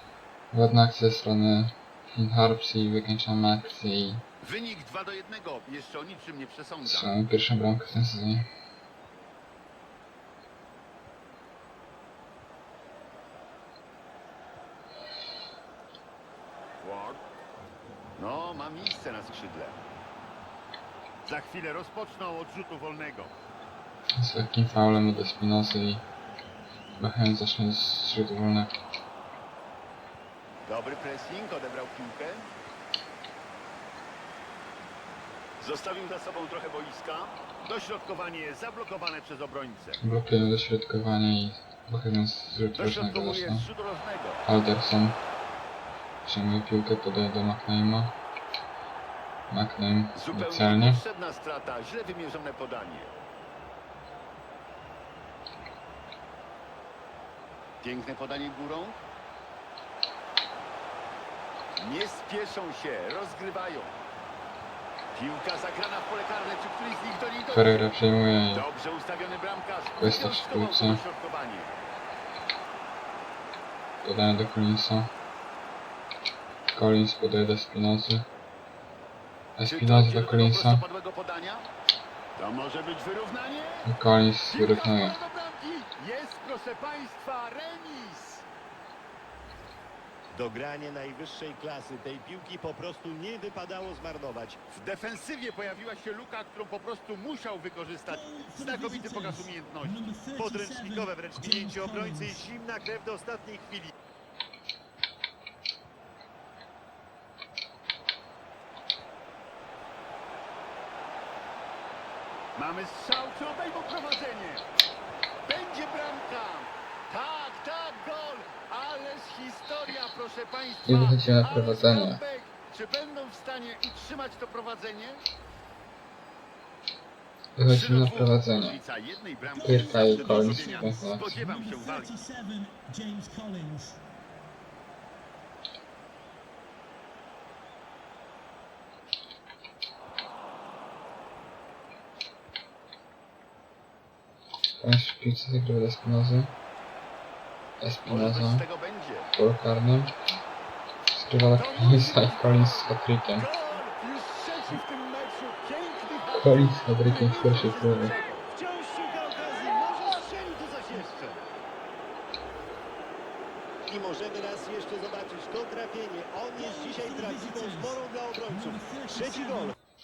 Ładna akcja ze strony Finn Harps i wykańczamy akcję i Wynik 2 do 1 jeszcze o niczym nie przesądza. Strzelamy pierwszą bramkę w tym sezonie. Ward. No, ma miejsce na skrzydle. Za chwilę rozpoczną od rzutu wolnego. Z lekkim faulem do Spinozy i Bechem zacznie z rzutu wolnego. Dobry pressing, odebrał piłkę. Zostawił za sobą trochę boiska. Dośrodkowanie zablokowane przez obrońcę. Blokujemy dośrodkowanie i Bechem z rzutu Dośrodkowuje zaczyna. rożnego. Alderson przyjmuje piłkę, podaje do McName'a. McName Zupełnie celnie. niepotrzebna strata, źle wymierzone podanie. Piękne podanie górą. Nie spieszą się, rozgrywają. Piłka zagrana w pole karne, czy któryś z nich do niej dotrze? Ferreira przejmuje i Dobrze ustawiony bramkarz. W wyjątkowo sztuce. dośrodkowanie. podaje do Collinsa. Collins podaje do Spinozy. Dojdzie do Collinsa. To może być wyrównanie? I Collins wyrównuje. Jest, proszę Państwa, remis. Dogranie najwyższej klasy tej piłki po prostu nie wypadało zmarnować. W defensywie pojawiła się luka, którą po prostu musiał wykorzystać. Znakomity pokaz umiejętności. Podręcznikowe wręcz minięcie obrońcy i zimna krew do ostatniej chwili. Mamy strzał, czy obejmą prowadzenie. Będzie bramka. Tak, tak, gol. Ależ historia, proszę Państwa. I wychodzimy na Ależ prowadzenie. comeback. Czy będą w stanie utrzymać to prowadzenie? Wychodzimy na 3 do 2. prowadzenie. Różnica jednej bramki Pierka i akcji. Spodziewam się walki. 37, James Collins. Zagrywa do Espinozy. Espinoza polu karnym. Skrywa do Collinsa i Collins z hat-trick. Collins z hat-trickiem w pierwszej połowie. I możemy raz jeszcze zobaczyć to trafienie. On jest dzisiaj prawdziwą dla obrońców. Trzeci gol.